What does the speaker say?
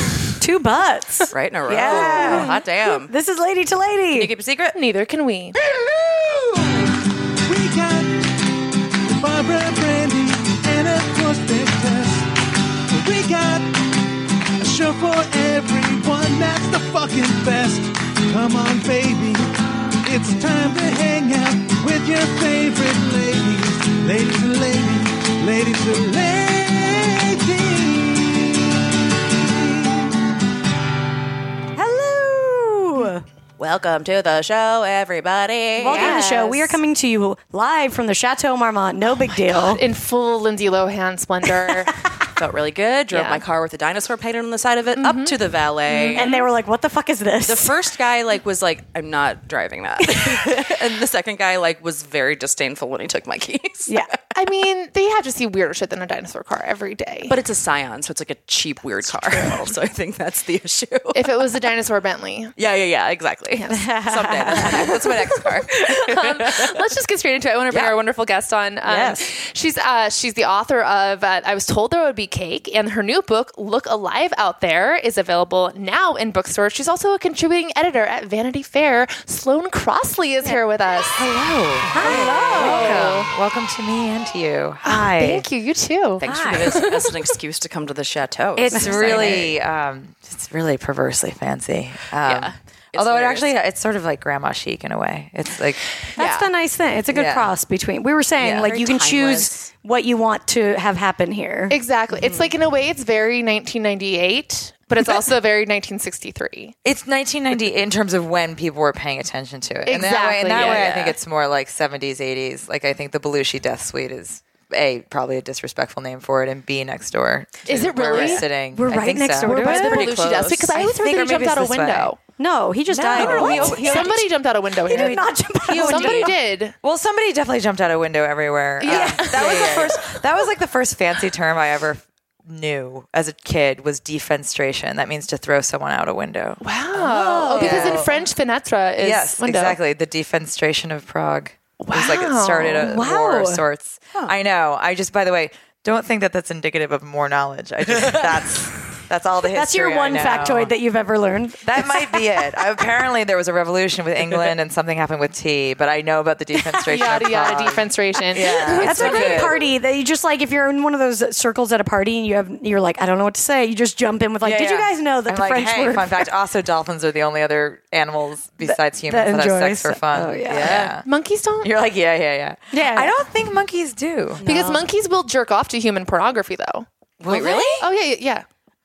Two butts. right in a row. Oh, Yeah. Hot damn. This is lady to lady. you keep a secret? Neither can we. We got Barbara Brandy and of course Big Tess. We got a show for everyone that's the fucking best. Come on, baby. It's time to hang out with your favorite ladies. Ladies and ladies, ladies and ladies. Hello. Welcome to the show, everybody. Welcome to the show. We are coming to you live from the Chateau Marmont. No big deal. In full Lindsay Lohan splendor. Felt really good. Drove Yeah. my car with a dinosaur painted on the side of it up to the valet. Mm-hmm. And they were like, "What the fuck is this?" The first guy like was like, "I'm not driving that," and the second guy like was very disdainful when he took my keys. yeah. I mean, they have to see weirder shit than a dinosaur car every day. But it's a Scion, so it's like a cheap, weird car. so I think that's the issue. if it was a dinosaur Bentley, yeah, yeah, yeah, exactly. Someday. That's my next car. um, let's just get straight into it. I want to bring Yeah. our wonderful guest on. Um, Yes. She's uh, she's the author of uh, I Was Told There Would Be Cake, and her new book, Look Alive Out There, is available now in bookstores. She's also a contributing editor at Vanity Fair. Sloane Crossley is here with us. Hello. Welcome to me and to you. Hi. Thank you. You too. Thanks for this as an excuse to come to the chateau. It's Exciting. really, um, it's really perversely fancy. Um, It's although hilarious. it actually, it's sort of like grandma chic in a way. It's like, That's the nice thing. It's a good Yeah. cross between. We were saying Yeah. like Very you can timeless. choose what you want to have happen here. Exactly. It's like in a way, it's very 1998, but it's also very 1963. it's 1990 in terms of when people were paying attention to it. And that way, in Exactly. that Yeah, way, yeah. I think it's more like 70s, 80s. Like I think the Belushi Death Suite is a probably a disrespectful name for it, and B next door. to Is it where really? We're sitting. We're I right think next so. door to We're by it? the Pretty Belushi does close. because I I always heard think that he or maybe jumped out a it's this way. window. No, he just died. no, What? he o- he o- Somebody jumped out a window. He did not jump out of the Somebody window. did. Well, somebody definitely jumped out a window everywhere. Yeah, that was the first. That was like the first fancy term I ever knew as a kid was defenestration. That means to throw someone out a window. Wow. Oh, because in French, fenestra is yes, window. exactly. The defenestration of Prague. It was like it started a Wow. war of sorts. I know. I just, by the way, don't think that that's indicative of more knowledge. I just that's that's all the history. That's your I one know. factoid that you've ever learned. That might be it. Apparently, there was a revolution with England and something happened with tea, but I know about the defenestration. Yada of yada Prague. defenestration. Yeah. That's It's a great good. party that you just like if you're in one of those circles at a party and you have you're like I don't know what to say you just jump in with like Yeah, did you yeah. guys know that I'm the like, French hey, word fun fact. Also, dolphins are the only other animals besides humans that that, have sex enjoy for fun. se- oh, yeah. Monkeys don't. You're like, yeah, yeah, yeah. Yeah. I don't think monkeys do. because monkeys will jerk off to human pornography, though. Wait, really? Oh yeah, yeah, yeah.